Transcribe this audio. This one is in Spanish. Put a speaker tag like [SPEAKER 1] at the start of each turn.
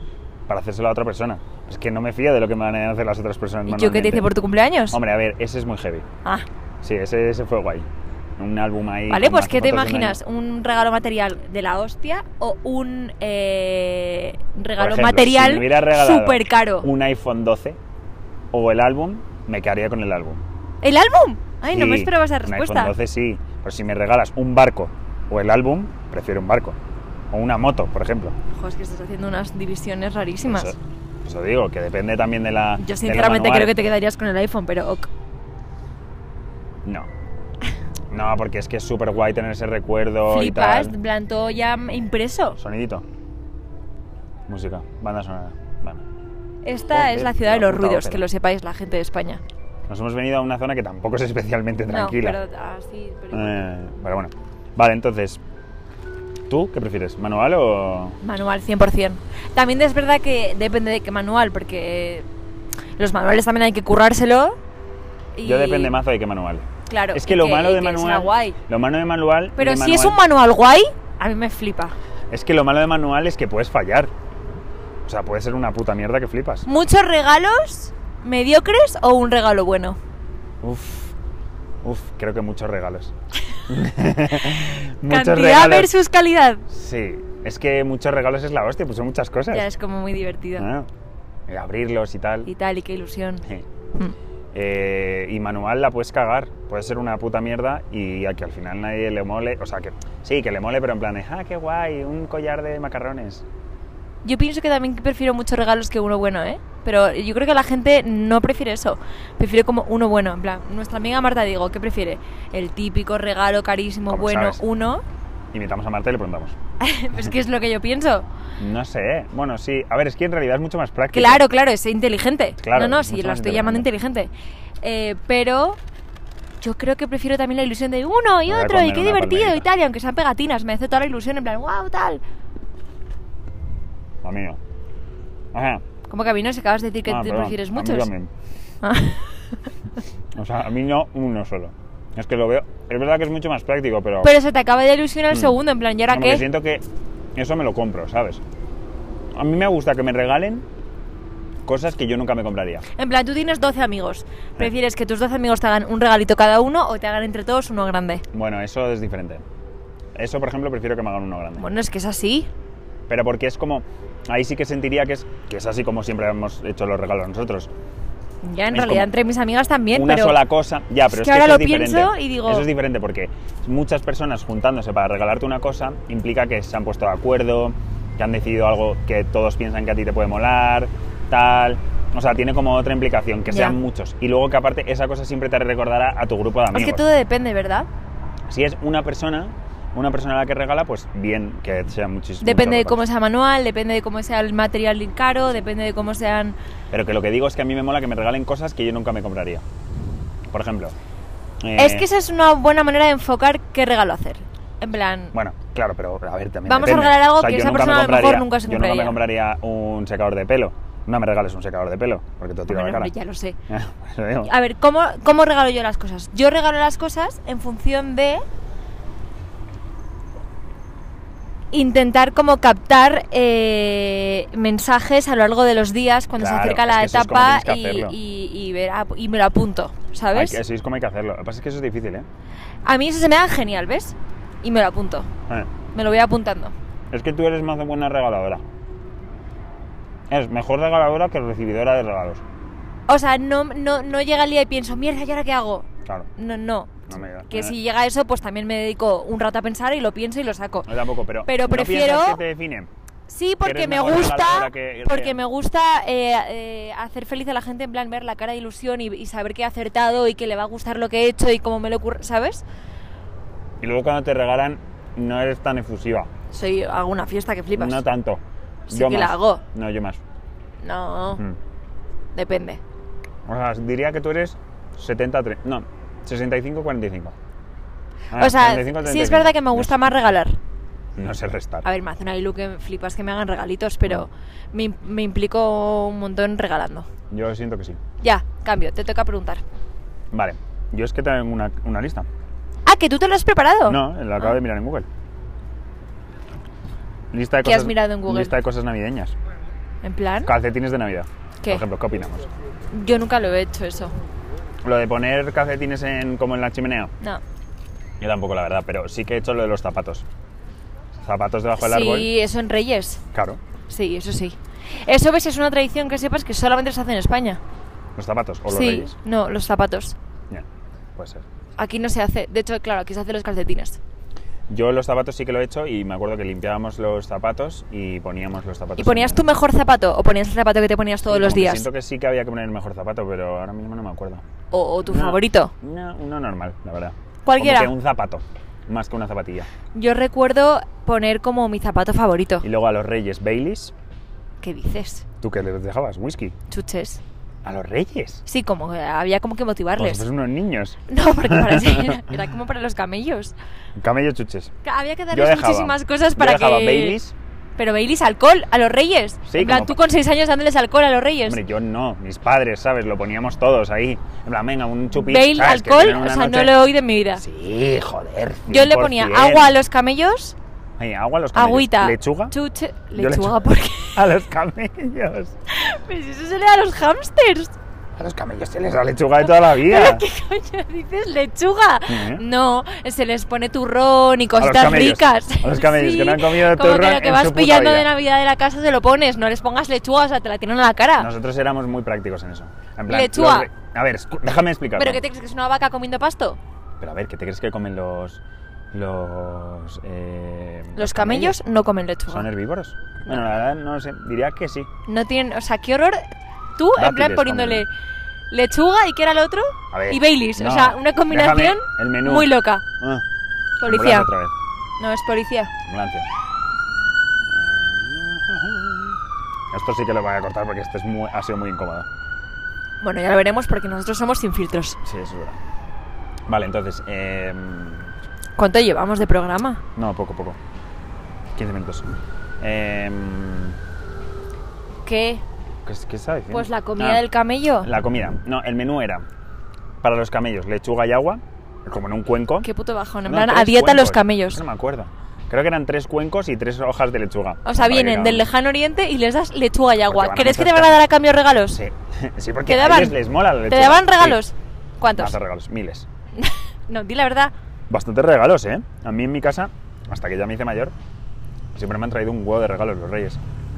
[SPEAKER 1] para hacérselo a otra persona. Es que no me fío de lo que me van a hacer las otras personas
[SPEAKER 2] ¿Y yo qué te hice por tu cumpleaños?
[SPEAKER 1] Hombre, a ver, ese es muy heavy.
[SPEAKER 2] Ah,
[SPEAKER 1] Sí, ese, ese fue guay. Un álbum ahí.
[SPEAKER 2] vale,
[SPEAKER 1] con
[SPEAKER 2] pues
[SPEAKER 1] las
[SPEAKER 2] ¿qué te
[SPEAKER 1] fotos de un
[SPEAKER 2] imaginas?
[SPEAKER 1] año.
[SPEAKER 2] ¿Un regalo material de la hostia o un eh,
[SPEAKER 1] Por
[SPEAKER 2] regalo
[SPEAKER 1] ejemplo, si me
[SPEAKER 2] material
[SPEAKER 1] hubiera regalado
[SPEAKER 2] súper caro?
[SPEAKER 1] Un iPhone 12 o el álbum, me quedaría con el álbum.
[SPEAKER 2] ¿El álbum? Ay, no
[SPEAKER 1] Sí,
[SPEAKER 2] me esperaba esa
[SPEAKER 1] Un iPhone
[SPEAKER 2] respuesta.
[SPEAKER 1] 12 sí, pero si me regalas un barco o el álbum, prefiero un barco. O una moto, por ejemplo.
[SPEAKER 2] Jo, es que estás haciendo unas divisiones
[SPEAKER 1] Por
[SPEAKER 2] rarísimas.
[SPEAKER 1] Eso, por eso digo, que depende también de la.
[SPEAKER 2] Yo
[SPEAKER 1] del
[SPEAKER 2] sinceramente
[SPEAKER 1] manual.
[SPEAKER 2] creo que te quedarías con el iPhone, pero ok.
[SPEAKER 1] No. No, porque es que es súper guay tener ese recuerdo
[SPEAKER 2] flipas,
[SPEAKER 1] y tal.
[SPEAKER 2] blanco ya impreso.
[SPEAKER 1] Sonidito. Música, banda sonora. Vale.
[SPEAKER 2] Esta
[SPEAKER 1] Joder,
[SPEAKER 2] es la ciudad de
[SPEAKER 1] la
[SPEAKER 2] los
[SPEAKER 1] puta
[SPEAKER 2] ruidos,
[SPEAKER 1] ópera.
[SPEAKER 2] que lo sepáis la gente de España.
[SPEAKER 1] Nos hemos venido a una zona que tampoco es especialmente tranquila.
[SPEAKER 2] No, pero así.
[SPEAKER 1] Eh, pero bueno. Vale, entonces. ¿Tú qué prefieres? ¿Manual o.?
[SPEAKER 2] Manual 100%. También es verdad que depende de qué manual, porque los manuales también hay que currárselo. y-
[SPEAKER 1] Yo depende mazo de qué manual.
[SPEAKER 2] Claro.
[SPEAKER 1] es que
[SPEAKER 2] y
[SPEAKER 1] lo malo
[SPEAKER 2] y
[SPEAKER 1] de
[SPEAKER 2] que sea
[SPEAKER 1] manual.
[SPEAKER 2] guay.
[SPEAKER 1] Lo malo de manual.
[SPEAKER 2] Pero
[SPEAKER 1] de
[SPEAKER 2] si es un
[SPEAKER 1] manual-
[SPEAKER 2] manual guay, a mí me flipa.
[SPEAKER 1] Es que lo malo de manual es que puedes fallar. O sea, puede ser una puta mierda que flipas.
[SPEAKER 2] ¿Muchos regalos mediocres o un regalo bueno?
[SPEAKER 1] Uf. Uf, creo que muchos regalos.
[SPEAKER 2] Cantidad versus calidad.
[SPEAKER 1] Sí, es que muchos regalos es la hostia, pues son muchas cosas.
[SPEAKER 2] Ya es como muy divertido.
[SPEAKER 1] Ah, y abrirlos y tal.
[SPEAKER 2] Y tal, y qué ilusión.
[SPEAKER 1] Sí.
[SPEAKER 2] Mm.
[SPEAKER 1] Eh, y manual la puedes cagar, puede ser una puta mierda y a que al final nadie le mole, o sea que sí, que le mole, pero en plan, de, ah, qué guay, un collar de macarrones.
[SPEAKER 2] Yo pienso que también prefiero muchos regalos que uno bueno, ¿eh? Pero yo creo que la gente no prefiere eso. Prefiere como uno bueno. En plan, nuestra amiga Marta Digo, ¿qué prefiere? El típico regalo carísimo,
[SPEAKER 1] ¿Cómo
[SPEAKER 2] bueno,
[SPEAKER 1] sabes?
[SPEAKER 2] uno.
[SPEAKER 1] Invitamos a Marta y le preguntamos.
[SPEAKER 2] pues que es lo que yo pienso.
[SPEAKER 1] No sé, ¿eh? bueno, sí, a ver, es que en realidad es mucho más práctico.
[SPEAKER 2] Claro, claro, es inteligente.
[SPEAKER 1] Claro,
[SPEAKER 2] no, no,
[SPEAKER 1] es
[SPEAKER 2] sí,
[SPEAKER 1] mucho
[SPEAKER 2] la
[SPEAKER 1] más
[SPEAKER 2] estoy llamando inteligente. Eh, pero yo creo que prefiero también la ilusión de uno y
[SPEAKER 1] Me voy a
[SPEAKER 2] otro, y
[SPEAKER 1] comer
[SPEAKER 2] qué
[SPEAKER 1] una
[SPEAKER 2] divertido y
[SPEAKER 1] palmerita.
[SPEAKER 2] tal. Y aunque sean pegatinas, me hace toda la ilusión en plan, wow, tal.
[SPEAKER 1] A mí no. Ajá.
[SPEAKER 2] Como que a mí no se acabas de decir que
[SPEAKER 1] Ah,
[SPEAKER 2] te
[SPEAKER 1] perdón,
[SPEAKER 2] prefieres
[SPEAKER 1] a mí
[SPEAKER 2] muchos.
[SPEAKER 1] también.
[SPEAKER 2] Ah.
[SPEAKER 1] O sea, a mí no uno solo. Es que lo veo. Es verdad que es mucho más práctico, pero.
[SPEAKER 2] Pero se te acaba de ilusionar el
[SPEAKER 1] Mm.
[SPEAKER 2] segundo, en plan, ¿y ahora
[SPEAKER 1] como que
[SPEAKER 2] qué?
[SPEAKER 1] siento que eso me lo compro, ¿sabes? A mí me gusta que me regalen cosas que yo nunca me compraría.
[SPEAKER 2] En plan, tú tienes 12 amigos. ¿Prefieres que tus 12 amigos te hagan un regalito cada uno o te hagan entre todos uno grande?
[SPEAKER 1] Bueno, eso es diferente. Eso, por ejemplo, prefiero que me hagan uno grande.
[SPEAKER 2] Bueno, es que es así.
[SPEAKER 1] Pero porque es como. Ahí sí que sentiría que es, que es así como siempre hemos hecho los regalos nosotros.
[SPEAKER 2] Ya, en
[SPEAKER 1] Es
[SPEAKER 2] realidad,
[SPEAKER 1] como
[SPEAKER 2] entre mis amigas también,
[SPEAKER 1] una
[SPEAKER 2] pero...
[SPEAKER 1] sola cosa. Ya, pero
[SPEAKER 2] es
[SPEAKER 1] es
[SPEAKER 2] que
[SPEAKER 1] que,
[SPEAKER 2] ahora
[SPEAKER 1] eso
[SPEAKER 2] lo
[SPEAKER 1] es diferente.
[SPEAKER 2] pienso y digo-
[SPEAKER 1] Eso es diferente porque muchas personas juntándose para regalarte una cosa implica que se han puesto de acuerdo, que han decidido algo que todos piensan que a ti te puede molar, tal. O sea, tiene como otra implicación, que
[SPEAKER 2] Ya.
[SPEAKER 1] sean muchos. Y luego que aparte esa cosa siempre te recordará a tu grupo de
[SPEAKER 2] Es
[SPEAKER 1] amigos.
[SPEAKER 2] que todo depende, ¿verdad?
[SPEAKER 1] Si es una persona, una persona a la que regala, pues bien que sea muchísimo.
[SPEAKER 2] Depende de cómo sea manual, depende de cómo sea el material caro, depende de cómo sean...
[SPEAKER 1] Pero que lo que digo es que a mí me mola que me regalen cosas que yo nunca me compraría. Por ejemplo. eh,
[SPEAKER 2] Es que esa es una buena manera de enfocar qué regalo hacer. En plan,
[SPEAKER 1] Bueno, claro, pero a ver, también.
[SPEAKER 2] Vamos a
[SPEAKER 1] depende.
[SPEAKER 2] regalar algo
[SPEAKER 1] O sea,
[SPEAKER 2] que
[SPEAKER 1] yo
[SPEAKER 2] esa
[SPEAKER 1] nunca me
[SPEAKER 2] persona a lo mejor
[SPEAKER 1] compraría-
[SPEAKER 2] nunca se
[SPEAKER 1] Yo nunca me compraría un secador de pelo. No me regales un secador de pelo, porque te lo tiro
[SPEAKER 2] bueno,
[SPEAKER 1] a la cara.
[SPEAKER 2] hombre, ya lo sé.
[SPEAKER 1] Por eso digo.
[SPEAKER 2] A ver, ¿cómo, ¿cómo regalo yo las cosas? Yo regalo las cosas en función de intentar como captar eh, mensajes a lo largo de los días cuando se
[SPEAKER 1] Claro,
[SPEAKER 2] acerca
[SPEAKER 1] es
[SPEAKER 2] la
[SPEAKER 1] que eso es como
[SPEAKER 2] etapa
[SPEAKER 1] tienes que
[SPEAKER 2] y,
[SPEAKER 1] hacerlo.
[SPEAKER 2] y- y ver a- y me lo apunto,
[SPEAKER 1] Hay
[SPEAKER 2] ¿sabes?
[SPEAKER 1] que- así es como hay que hacerlo. Lo que pasa es que eso es difícil, ¿eh?
[SPEAKER 2] A mí eso se me da genial, ¿ves? Y me lo apunto,
[SPEAKER 1] Eh,
[SPEAKER 2] me lo voy apuntando.
[SPEAKER 1] Es que tú eres más buena regaladora. Eres mejor regaladora que recibidora de regalos.
[SPEAKER 2] O sea, no, no, no llega el día y pienso, mierda, ¿y ahora qué hago?
[SPEAKER 1] Claro.
[SPEAKER 2] No, no.
[SPEAKER 1] No me digas.
[SPEAKER 2] Que
[SPEAKER 1] Eh,
[SPEAKER 2] si llega eso, pues también me dedico un rato a pensar y lo pienso y lo saco.
[SPEAKER 1] Yo tampoco, pero.
[SPEAKER 2] Pero
[SPEAKER 1] ¿no
[SPEAKER 2] prefiero-
[SPEAKER 1] piensas que te define?
[SPEAKER 2] Sí, porque
[SPEAKER 1] eres
[SPEAKER 2] me
[SPEAKER 1] mejor
[SPEAKER 2] gusta,
[SPEAKER 1] regaladora que-
[SPEAKER 2] porque
[SPEAKER 1] que-
[SPEAKER 2] me gusta eh, eh, hacer feliz a la gente, en plan ver la cara de ilusión y, y saber que he acertado y que le va a gustar lo que he hecho y cómo me lo ocurre, ¿sabes?
[SPEAKER 1] Y luego cuando te regalan, no eres tan efusiva.
[SPEAKER 2] Soy hago una fiesta que flipas.
[SPEAKER 1] No tanto.
[SPEAKER 2] Sí
[SPEAKER 1] yo
[SPEAKER 2] que
[SPEAKER 1] más.
[SPEAKER 2] la hago.
[SPEAKER 1] No, yo más.
[SPEAKER 2] No,
[SPEAKER 1] Mm.
[SPEAKER 2] depende.
[SPEAKER 1] O sea, diría que tú eres 70 tre- No, 65-45. Ah,
[SPEAKER 2] o sea,
[SPEAKER 1] 35,
[SPEAKER 2] sí es
[SPEAKER 1] 35.
[SPEAKER 2] verdad que me gusta más regalar.
[SPEAKER 1] No, no sé restar.
[SPEAKER 2] A ver, me hace una ilu que flipas que me hagan regalitos, pero me, im- me implico un montón regalando.
[SPEAKER 1] Yo siento que sí.
[SPEAKER 2] Ya, cambio, te toca preguntar.
[SPEAKER 1] Vale. Yo es que tengo una, una lista.
[SPEAKER 2] Ah, que tú te lo has preparado.
[SPEAKER 1] No, la acabo de mirar en Google. Lista de
[SPEAKER 2] ¿Qué
[SPEAKER 1] cosas,
[SPEAKER 2] has mirado en Google?
[SPEAKER 1] Lista de cosas navideñas.
[SPEAKER 2] Ah, En plan,
[SPEAKER 1] Calcetines de Navidad.
[SPEAKER 2] ¿Qué?
[SPEAKER 1] Por ejemplo, ¿qué opinamos?
[SPEAKER 2] yo nunca lo he hecho eso.
[SPEAKER 1] Lo de poner calcetines en, como en la chimenea.
[SPEAKER 2] No.
[SPEAKER 1] Yo tampoco, la verdad, pero sí que he hecho lo de los zapatos. Zapatos debajo del árbol.
[SPEAKER 2] Sí, eso en Reyes.
[SPEAKER 1] Claro,
[SPEAKER 2] Sí, eso sí. Eso ves es una tradición que sepas que solamente se hace en España.
[SPEAKER 1] los zapatos o los
[SPEAKER 2] sí,
[SPEAKER 1] reyes.
[SPEAKER 2] no, los zapatos.
[SPEAKER 1] Ya, puede ser.
[SPEAKER 2] Aquí no se hace. De hecho, claro, aquí se hace los calcetines.
[SPEAKER 1] Yo los zapatos sí que lo he hecho y me acuerdo que limpiábamos los zapatos y poníamos los zapatos.
[SPEAKER 2] ¿Y ponías
[SPEAKER 1] en-
[SPEAKER 2] tu mejor zapato o ponías el zapato que te ponías todos
[SPEAKER 1] Sí,
[SPEAKER 2] los
[SPEAKER 1] como que
[SPEAKER 2] días?
[SPEAKER 1] Siento que sí que había que poner el mejor zapato, pero ahora mismo no me acuerdo.
[SPEAKER 2] O, o tu
[SPEAKER 1] No.
[SPEAKER 2] favorito.
[SPEAKER 1] No, uno normal, la verdad.
[SPEAKER 2] Cualquiera.
[SPEAKER 1] Como que un zapato, más que una zapatilla.
[SPEAKER 2] Yo recuerdo poner como mi zapato favorito.
[SPEAKER 1] Y luego a los reyes Baileys,
[SPEAKER 2] ¿Qué dices?
[SPEAKER 1] ¿tú qué les dejabas? ¿Whisky?
[SPEAKER 2] Chuches.
[SPEAKER 1] ¿A los reyes?
[SPEAKER 2] Sí, como que había como que
[SPEAKER 1] Como si
[SPEAKER 2] motivarles.
[SPEAKER 1] fuesen unos niños.
[SPEAKER 2] No, porque parecía, era como para los camellos.
[SPEAKER 1] Camello chuches.
[SPEAKER 2] Que Había que
[SPEAKER 1] Yo
[SPEAKER 2] darles
[SPEAKER 1] dejaba.
[SPEAKER 2] muchísimas cosas
[SPEAKER 1] Yo
[SPEAKER 2] para
[SPEAKER 1] dejaba
[SPEAKER 2] que...
[SPEAKER 1] Baileys.
[SPEAKER 2] Pero Baileys, alcohol, a los reyes.
[SPEAKER 1] Sí,
[SPEAKER 2] en plan,
[SPEAKER 1] como
[SPEAKER 2] tú
[SPEAKER 1] pa-
[SPEAKER 2] con seis años dándoles alcohol a los reyes.
[SPEAKER 1] Hombre, yo no, mis padres, ¿sabes? Lo poníamos todos ahí. En plan, venga, un chupito.
[SPEAKER 2] Bail,
[SPEAKER 1] ¿sabes? Que
[SPEAKER 2] alcohol,
[SPEAKER 1] tenían
[SPEAKER 2] o
[SPEAKER 1] una
[SPEAKER 2] sea, no
[SPEAKER 1] noche-
[SPEAKER 2] lo he oído en mi vida.
[SPEAKER 1] Sí, joder.
[SPEAKER 2] Yo le ponía
[SPEAKER 1] 100%.
[SPEAKER 2] agua a los camellos,
[SPEAKER 1] Ay, agua a los camellos.
[SPEAKER 2] agüita,
[SPEAKER 1] Lechuga.
[SPEAKER 2] chuche,
[SPEAKER 1] Yo
[SPEAKER 2] lechuga, ¿por qué?
[SPEAKER 1] A los camellos.
[SPEAKER 2] Pero si eso se le da a los hámsters.
[SPEAKER 1] A los camellos se les da lechuga de toda la vida.
[SPEAKER 2] ¿Qué coño dices? ¿Lechuga?
[SPEAKER 1] ¿Eh?
[SPEAKER 2] No, se les pone turrón y
[SPEAKER 1] A
[SPEAKER 2] cositas
[SPEAKER 1] los camellos.
[SPEAKER 2] ricas.
[SPEAKER 1] A los camellos, que no han comido
[SPEAKER 2] Como
[SPEAKER 1] turrón
[SPEAKER 2] que lo que
[SPEAKER 1] en
[SPEAKER 2] vas
[SPEAKER 1] su puta
[SPEAKER 2] pillando de
[SPEAKER 1] vida.
[SPEAKER 2] Navidad de la casa se lo pones, no les pongas lechuga, o sea, te la tiran a la cara.
[SPEAKER 1] Nosotros éramos muy prácticos en eso. En plan,
[SPEAKER 2] Lechuga.
[SPEAKER 1] los re- A ver, escu- déjame explicar.
[SPEAKER 2] ¿Pero qué te crees que es una vaca comiendo pasto?
[SPEAKER 1] Pero a ver, ¿qué te crees que comen los. los. eh,
[SPEAKER 2] Los camellos no comen
[SPEAKER 1] ¿Son
[SPEAKER 2] lechuga.
[SPEAKER 1] herbívoros? Bueno, la verdad no lo sé. Diría que sí.
[SPEAKER 2] No tienen, o sea, qué horror. Tú, en plan,
[SPEAKER 1] Dátiles
[SPEAKER 2] poniéndole
[SPEAKER 1] comen.
[SPEAKER 2] lechuga y qué era el otro?
[SPEAKER 1] A ver,
[SPEAKER 2] y Baileys, o
[SPEAKER 1] no,
[SPEAKER 2] sea, una combinación
[SPEAKER 1] déjame el menú.
[SPEAKER 2] muy loca.
[SPEAKER 1] Ah, ambulancia
[SPEAKER 2] Policía.
[SPEAKER 1] otra vez.
[SPEAKER 2] No, es policía.
[SPEAKER 1] Ambulancia. Esto sí que lo voy a cortar porque este es muy- ha sido muy incómodo.
[SPEAKER 2] Bueno, ya lo veremos porque nosotros somos sin filtros.
[SPEAKER 1] Sí, eso es verdad. Vale, entonces. eh,
[SPEAKER 2] ¿Cuánto llevamos de programa?
[SPEAKER 1] no, poco, poco. 15 minutos. Eh,
[SPEAKER 2] ¿Qué?
[SPEAKER 1] ¿qué, ¿Qué estaba diciendo?
[SPEAKER 2] Pues la comida
[SPEAKER 1] Ah,
[SPEAKER 2] del camello.
[SPEAKER 1] La comida. No, el menú era para los camellos, lechuga y agua, como en un cuenco.
[SPEAKER 2] Qué puto bajón. En
[SPEAKER 1] No,
[SPEAKER 2] plan,
[SPEAKER 1] tres Pues
[SPEAKER 2] a dieta los
[SPEAKER 1] cuencos.
[SPEAKER 2] camellos.
[SPEAKER 1] No me acuerdo. Creo que eran tres cuencos y tres hojas de lechuga.
[SPEAKER 2] O sea,
[SPEAKER 1] Para que
[SPEAKER 2] vienen del
[SPEAKER 1] cada-
[SPEAKER 2] lejano oriente y les das lechuga y agua.
[SPEAKER 1] van a
[SPEAKER 2] ¿Crees que te
[SPEAKER 1] muchas
[SPEAKER 2] van a dar
[SPEAKER 1] casas.
[SPEAKER 2] a cambio regalos?
[SPEAKER 1] Sí, sí porque
[SPEAKER 2] ¿Te
[SPEAKER 1] a
[SPEAKER 2] daban?
[SPEAKER 1] ellos les mola la
[SPEAKER 2] ¿Te
[SPEAKER 1] lechuga.
[SPEAKER 2] daban
[SPEAKER 1] Sí.
[SPEAKER 2] regalos? ¿Cuántos?
[SPEAKER 1] Más de regalos, miles.
[SPEAKER 2] No, di la verdad.
[SPEAKER 1] Bastantes regalos, ¿eh? A mí en mi casa, hasta que ya me hice mayor, siempre me han traído un huevo de regalos los reyes.